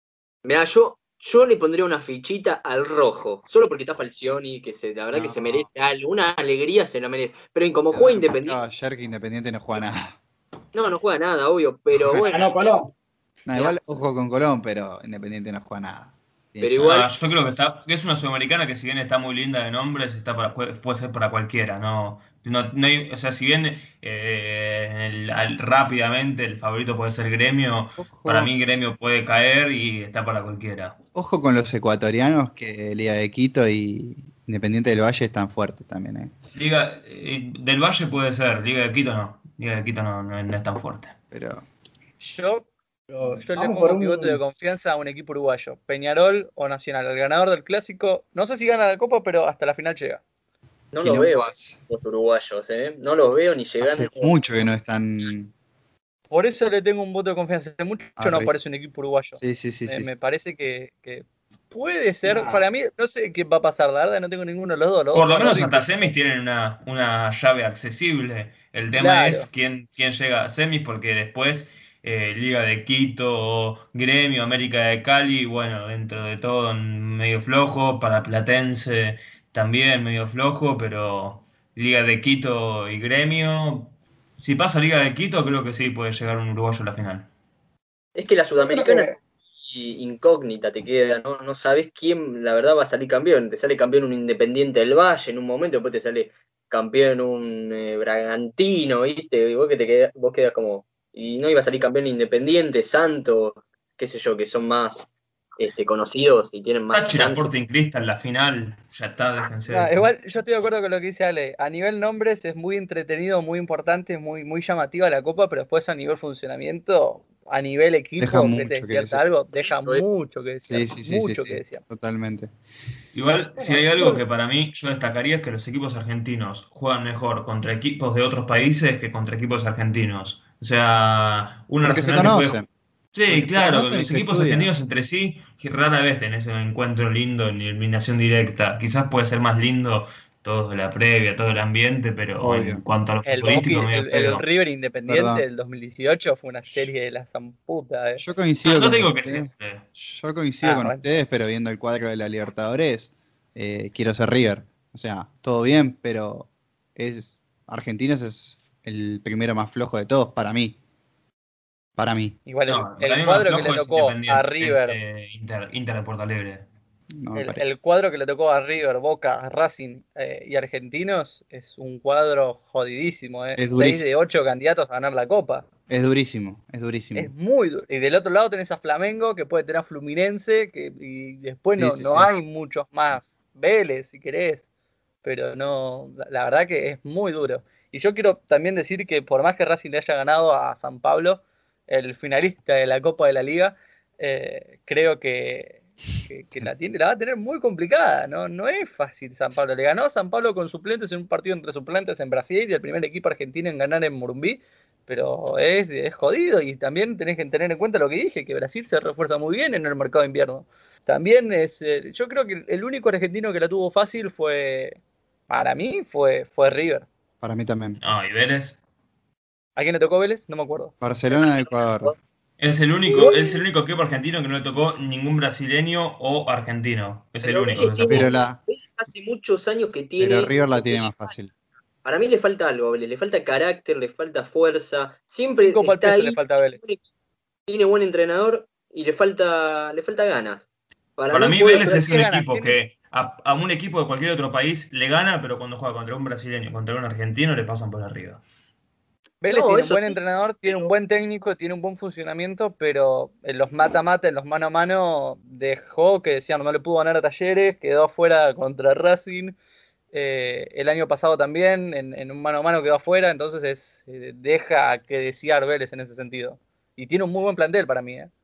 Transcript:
Mira, yo, yo le pondría una fichita al rojo, solo porque está Falcioni, que se, la verdad que No. se merece algo, una alegría se la merece. Pero en como Te juega había marcado Independiente, Ayer que Independiente no juega nada. no, no juega nada, obvio, pero bueno. Ganó Colón. No, igual ojo con Colón, pero Independiente no juega nada. Bien, Pero chao. igual- Ah, yo creo que está, que es una Sudamericana que si bien está muy linda de nombres, está para, cue- puede ser para cualquiera, no, no, no hay- o sea, si bien eh, en el- al- rápidamente el favorito puede ser Gremio, Ojo, para mí Gremio puede caer y está para cualquiera. ojo con los ecuatorianos que Liga de Quito y Independiente del Valle están fuertes también. eh. Liga eh, del Valle puede ser, Liga de Quito no. Liga de Quito no, no- no es tan fuerte. Pero Yo, Pero yo le vamos pongo por mi un- voto de confianza a un equipo uruguayo, Peñarol o Nacional, el ganador del clásico. No sé si gana la copa, pero hasta la final llega. No Quilombos los veo a los uruguayos, ¿eh? No los veo ni llegando. hace mucho que no están Por eso le tengo un voto de confianza. Hace mucho Ah, no Riz. aparece un equipo uruguayo. Sí, sí, sí. me, sí, me sí. parece que, que puede ser. Nah. Para mí, no sé qué va a pasar. La verdad, no tengo ninguno de los dos. Los Por dos lo menos fanáticos. hasta semis tienen una, una llave accesible. El tema Claro. es quién, quién llega a semis, porque después eh, Liga de Quito, Gremio, América de Cali, bueno, dentro de todo mm, medio flojo, para Platense también medio flojo, pero Liga de Quito y Gremio. Si pasa Liga de Quito, creo que sí puede llegar un uruguayo a la final. Es que la Creo sudamericana que- y incógnita te queda, ¿no? No sabes quién, la verdad, va a salir campeón. Te sale campeón un Independiente del Valle en un momento, después te sale campeón un eh, Bragantino, ¿viste? Y vos, que te quedás, vos quedas como. Y no iba a salir campeón Independiente, Santo, qué sé yo, que son más este, conocidos y tienen más. Táchira, chance. Sporting Cristal, la final, ya está, déjense. de No, joder. Ah, igual yo estoy de acuerdo con lo que dice Ale. A nivel nombres es muy entretenido, muy importante, es muy, muy llamativa la copa, pero después a nivel funcionamiento, a nivel equipo, Deja que mucho te que despierta decir. algo, deja Eso es. mucho que decir. Sí, sí, sí, sí, mucho sí. que decir. Totalmente. Ah, Igual, si hay algo que para mí yo destacaría es que los equipos argentinos juegan mejor contra equipos de otros países que contra equipos argentinos. O sea, un Porque se Arsenal que juega- conocen. Sí, se claro, conocen y los se equipos estudian. argentinos entre sí que rara vez tenés un encuentro lindo en eliminación directa. Quizás puede ser más lindo todo la previa, todo el ambiente, pero en Obvio. cuanto a lo El, futbolístico, Boqui- medio el- el feo. River Independiente Verdad. del 2018 fue una serie de la zamputa. eh. Yo No, coincido no con digo que eh, ustedes. siempre. Yo coincido Ah, con bueno. ustedes, pero viendo el cuadro de la Libertadores, eh, quiero ser River. O sea, todo bien, pero es Argentinos es el primero más flojo de todos para mí. Para mí. Igual el- No, el, para mí más cuadro que flojo le es tocó a Independiente, es, River. eh, Inter, Inter de Porto Alegre. No me El, parece. el cuadro que le tocó a River, Boca, Racing eh, y Argentinos es un cuadro jodidísimo. Eh. Es 6 durísimo. de 8 candidatos a ganar la Copa. Es durísimo, es durísimo. Es muy duro. Y del otro lado tenés a Flamengo, que puede tener a Fluminense, que, y después Sí, no, sí, no sí. hay muchos más. Vélez, si querés. Pero no, la, la verdad que es muy duro. Y yo quiero también decir que por más que Racing le haya ganado a San Pablo, el finalista de la Copa de la Liga, eh, creo que, que- que la, tiene, la va a tener muy complicada. No, no es fácil San Pablo. Le ganó a San Pablo con suplentes en un partido entre suplentes en Brasil y el primer equipo argentino en ganar en Morumbí pero es, es jodido y también tenés que tener en cuenta lo que dije, que Brasil se refuerza muy bien en el mercado de invierno. También es, eh, yo creo que el único argentino que la tuvo fácil fue, para mí, fue, fue River. Para mí también. No, y Vélez. ¿A quién le tocó Vélez? No me acuerdo. Barcelona de Ecuador. Es el único, es el único equipo argentino que no le tocó ningún brasileño o argentino. Es el Pero único que se Argentina- Pero jugó. la, Vélez Hace muchos años que tiene. pero River la tiene más fácil. Para mí le falta algo, a Vélez, le falta carácter, le falta fuerza. Siempre Cinco está palpes ahí, le falta a Vélez. tiene buen entrenador y le falta, le falta ganas. Para mí puede Vélez ser- es un ¿qué gana? equipo ¿Quién- que a, a un equipo de cualquier otro país le gana, pero cuando juega contra un brasileño, contra un argentino, le pasan por arriba. Vélez No, tiene un eso buen sí. entrenador, tiene un buen técnico, tiene un buen funcionamiento, pero en los mata-mata, en los mano a mano, dejó que decían no le pudo ganar a Talleres, quedó fuera contra Racing. eh, el año pasado también, en, en un mano a mano quedó fuera, entonces es, eh, deja que desear Vélez en ese sentido. Y tiene un muy buen plantel para mí. ¿eh?